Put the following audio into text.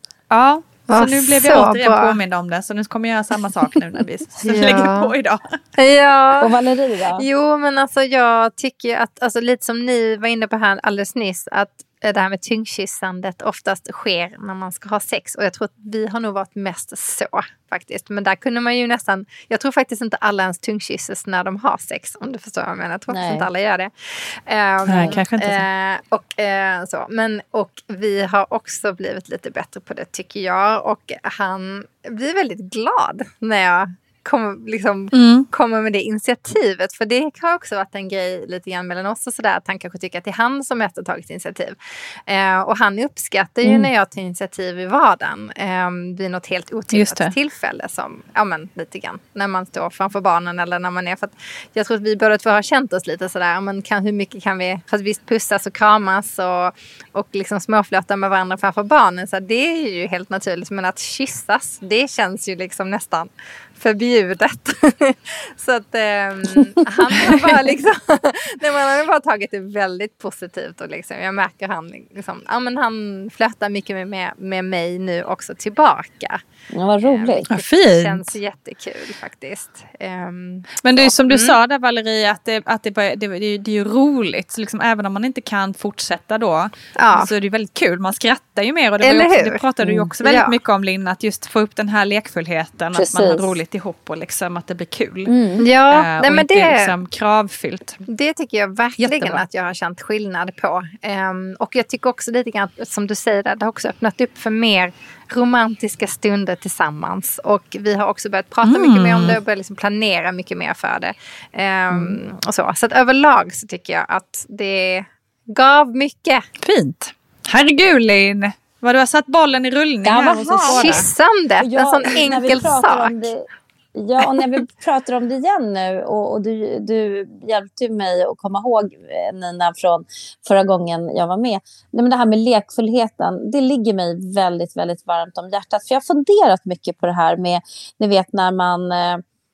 Ja, så nu blev jag återigen bra. påmind om det. Så nu kommer jag göra samma sak nu när vi Ja. lägger på idag. Ja. Och Valerie då? Jo, men alltså jag tycker att, alltså, lite som ni var inne på här alldeles nyss, att det här med tyngdkyssandet oftast sker när man ska ha sex. Och jag tror att vi har nog varit mest så faktiskt. Men där kunde man ju nästan, jag tror faktiskt inte alla ens tungkysses när de har sex. Om du förstår vad jag menar. Jag tror faktiskt inte alla gör det. Ehm, Nej, kanske inte så. eh, och, eh, så. Men, och vi har också blivit lite bättre på det tycker jag. Och han blir väldigt glad när jag kommer liksom Mm. kommer med det initiativet. För det har också varit en grej lite grann mellan oss och sådär. Att han kanske tycker att det är han som mest har tagit initiativ. Eh, och han uppskattar ju Mm. när jag tar initiativ i vardagen. Eh, vid något helt otippat tillfälle. Som, ja men lite grann. När man står framför barnen eller när man är. För att jag tror att vi båda två har känt oss lite sådär. Men kan, hur mycket kan vi. För att visst pussas och kramas. Och, och liksom småflörta med varandra framför barnen. Så det är ju helt naturligt. Men att kyssas. Det känns ju liksom nästan förbjudet. så att ehm, han har bara liksom, nej, men han har bara tagit det väldigt positivt och liksom, jag märker han liksom, ja men han flörtar mycket med, med, med mig nu också tillbaka. Ja, vad roligt. Vad Det fint. känns jättekul faktiskt. Ehm, Men det är som du Mm. sa där Valerie, att det, att det, bara, det, det, det är ju roligt. Så liksom, även om man inte kan fortsätta då, Ja. så är det väldigt kul. Man skrattar ju mer. Och det, Eller också, hur? det pratade du ju Mm. också väldigt Ja. mycket om Linn, att just få upp den här lekfullheten. Att man Precis. har roligt ihop och liksom att det blir kul. Mm. ja, Eh, nej, och men inte det, liksom kravfyllt. Det tycker jag verkligen Jättebra. att jag har känt skillnad på. Ehm, och jag tycker också lite grann, som du säger, där, det har också öppnat upp för mer romantiska stunder tillsammans. Och vi har också börjat prata mycket mer om det och börjat liksom planera mycket mer för det. Ehm, och så så att överlag så tycker jag att det gav mycket. Fint. Herregud Linn, vad du har satt bollen i rullning Ja, här. Kyssandet, en sån enkel sak. om Det, ja, och när vi pratar om det igen nu och, och du, du hjälpte mig att komma ihåg eh, Nina från förra gången jag var med. Nej, men det här med lekfullheten, det ligger mig väldigt, väldigt varmt om hjärtat. För jag har funderat mycket på det här med, ni vet när man eh,